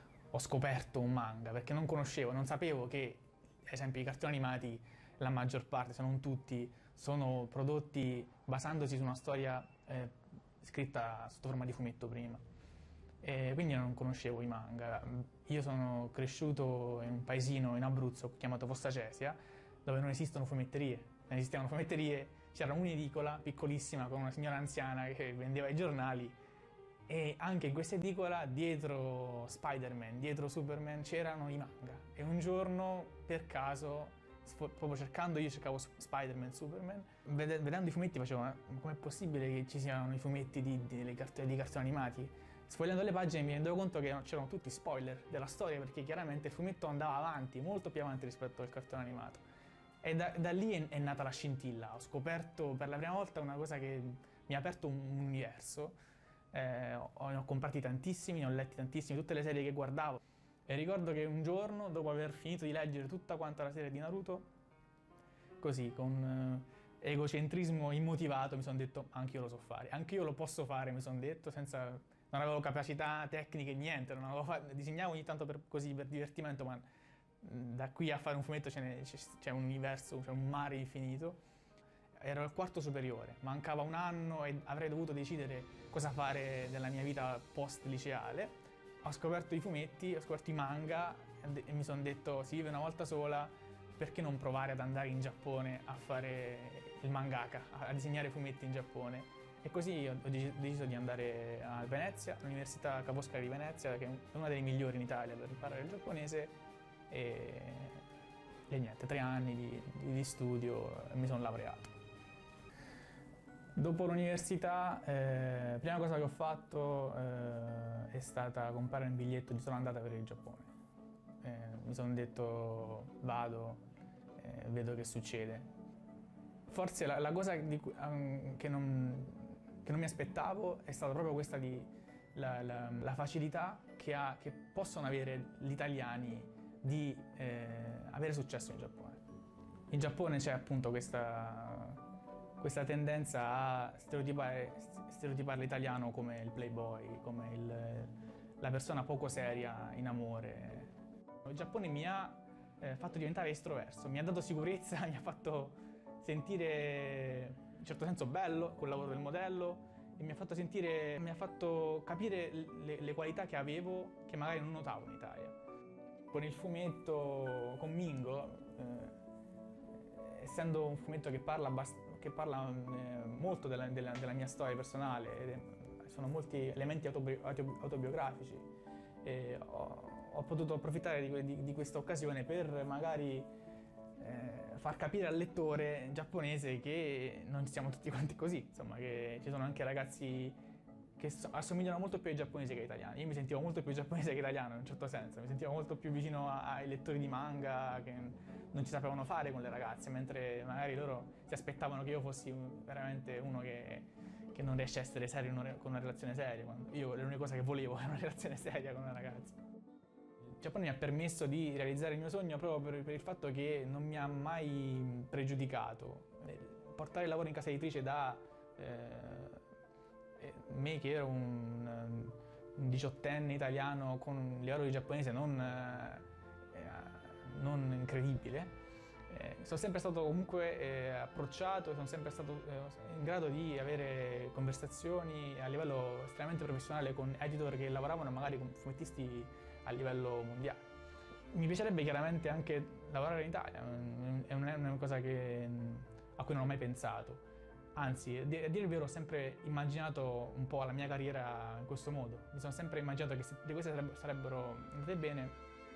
ho scoperto un manga, perché non conoscevo, non sapevo che, ad esempio, i cartoni animati, la maggior parte, se non tutti, sono prodotti basandosi su una storia eh, scritta sotto forma di fumetto prima. E quindi non conoscevo i manga. Io sono cresciuto in un paesino in Abruzzo chiamato Fossa Cesia, dove non esistono fumetterie. Non esistevano fumetterie, c'era un'edicola piccolissima con una signora anziana che vendeva i giornali e anche in questa edicola dietro Spider-Man, dietro Superman c'erano i manga. E un giorno per caso proprio cercando io cercavo Spider-Man, Superman vedendo i fumetti facevo ma com'è possibile che ci siano i fumetti di, di, cartoni, di cartoni animati? Sfogliando le pagine mi rendevo conto che c'erano tutti spoiler della storia perché chiaramente il fumetto andava avanti molto più avanti rispetto al cartone animato. E da, da lì è, è, nata la scintilla. Ho scoperto per la prima volta una cosa che mi ha aperto un universo eh, ne ho comprati tantissimi, ne ho letti tantissimi, tutte le serie che guardavo. E ricordo che un giorno, dopo aver finito di leggere tutta quanta la serie di Naruto, così, con eh, egocentrismo immotivato, mi sono detto, anche io lo so fare, anche io lo posso fare, mi sono detto, senza... Non avevo capacità tecniche, niente, non avevo fa... disegnavo ogni tanto per, così, per divertimento, ma da qui a fare un fumetto c'è un universo, c'è un mare infinito ero al quarto superiore, mancava un anno e avrei dovuto decidere cosa fare della mia vita post liceale. Ho scoperto i fumetti, ho scoperto i manga e mi sono detto si vive una volta sola, perché non provare ad andare in Giappone a fare il mangaka, a disegnare fumetti in Giappone. E così ho deciso di andare a Venezia, all'Università Caposcari di Venezia, che è una delle migliori in Italia per imparare il giapponese. E, e niente, tre anni di, di studio e mi sono laureato. Dopo l'università, eh, prima cosa che ho fatto eh, è stata comprare un biglietto di sola andata per il Giappone. Eh, mi sono detto vado, eh, vedo che succede. Forse la, la cosa di, um, che, non, che, non, mi aspettavo è stata proprio questa di la, la, la facilità che, ha, che, possono avere gli italiani di eh, avere successo in Giappone. In Giappone c'è appunto questa questa tendenza a stereotipare, stereotipare l'italiano come il playboy, come il, la persona poco seria in amore. Il Giappone mi ha eh, fatto diventare estroverso, mi ha dato sicurezza, mi ha fatto sentire in certo senso bello col lavoro del modello e mi ha fatto sentire, mi ha fatto capire le, le qualità che avevo che magari non notavo in Italia. Con il fumetto, con Mingo, eh, essendo un fumetto che parla che parla eh, molto della, della, della, mia storia personale, sono molti elementi autobi autobiografici ho, ho, potuto approfittare di, di, di questa occasione per magari eh, far capire al lettore giapponese che non siamo tutti quanti così, insomma che ci sono anche ragazzi che assomigliano molto più ai giapponesi che ai italiani. Io mi sentivo molto più giapponese che italiano in un certo senso, mi sentivo molto più vicino ai lettori di manga che non ci sapevano fare con le ragazze, mentre magari loro si aspettavano che io fossi veramente uno che, che non riesce a essere serio con una relazione seria. Io l'unica cosa che volevo era una relazione seria con una ragazza. Il Giappone mi ha permesso di realizzare il mio sogno proprio per, per il fatto che non mi ha mai pregiudicato. Portare il lavoro in casa editrice da... Eh, me che ero un, diciottenne italiano con un livello di giapponese non, eh, non incredibile, eh, sono sempre stato comunque eh, approcciato, sono sempre stato eh, in grado di avere conversazioni a livello estremamente professionale con editor che lavoravano magari con fumettisti a livello mondiale. Mi piacerebbe chiaramente anche lavorare in Italia, è una cosa che, a cui non ho mai pensato. Anzi, a dire il vero, ho sempre immaginato un po' la mia carriera in questo modo. Mi sono sempre immaginato che se le cose sarebbero andate bene,